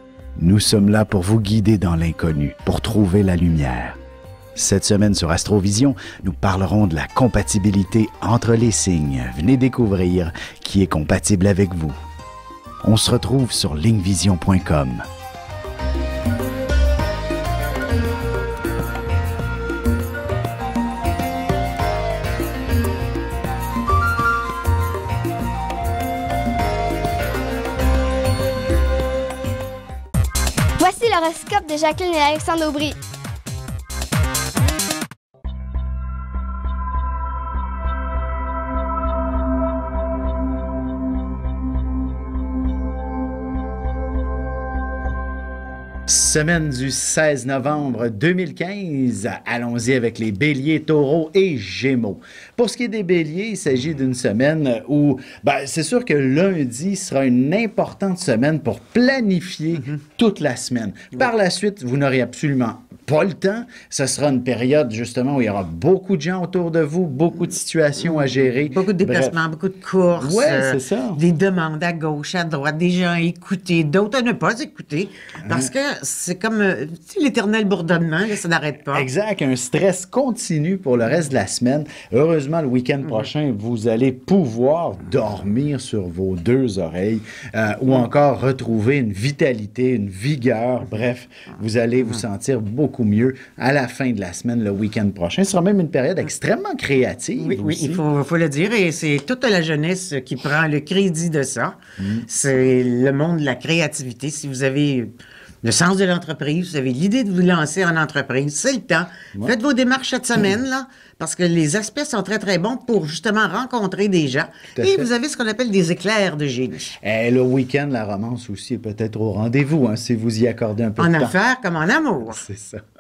Nous sommes là pour vous guider dans l'inconnu, pour trouver la lumière. Cette semaine sur Astrovision, nous parlerons de la compatibilité entre les signes. Venez découvrir qui est compatible avec vous. On se retrouve sur linkvision.com. Jacqueline et Alexandre Aubry. Semaine du 16 novembre 2015. Allons-y avec les béliers, taureaux et gémeaux. Pour ce qui est des béliers, il s'agit d'une semaine où, ben, c'est sûr que lundi sera une importante semaine pour planifier toute la semaine. Par la suite, vous n'aurez absolument pas le temps. Ce sera une période justement où il y aura beaucoup de gens autour de vous, beaucoup de situations à gérer. Beaucoup de Bref. déplacements, beaucoup de courses. Ouais, euh, c'est ça. Des demandes à gauche, à droite, des gens à écouter, d'autres à ne pas écouter. Parce que c'est comme euh, l'éternel bourdonnement, là, ça n'arrête pas. Exact, un stress continu pour le reste de la semaine. Heureusement, le week-end prochain, vous allez pouvoir dormir sur vos deux oreilles euh, ou encore retrouver une vitalité, une vigueur. Bref, vous allez vous sentir beaucoup mieux à la fin de la semaine, le week-end prochain. Ce sera même une période extrêmement créative. Oui, il faut, faut le dire, et c'est toute la jeunesse qui prend le crédit de ça. Mm. C'est le monde de la créativité. Si vous avez le sens de l'entreprise, vous avez l'idée de vous lancer en entreprise, c'est le temps. Faites vos démarches cette semaine, là, parce que les aspects sont très, très bons pour justement rencontrer des gens. Et fait. vous avez ce qu'on appelle des éclairs de génie. Et le week-end, la romance aussi est peut-être au rendez-vous, hein, si vous y accordez un peu En de temps. affaires comme en amour. C'est ça.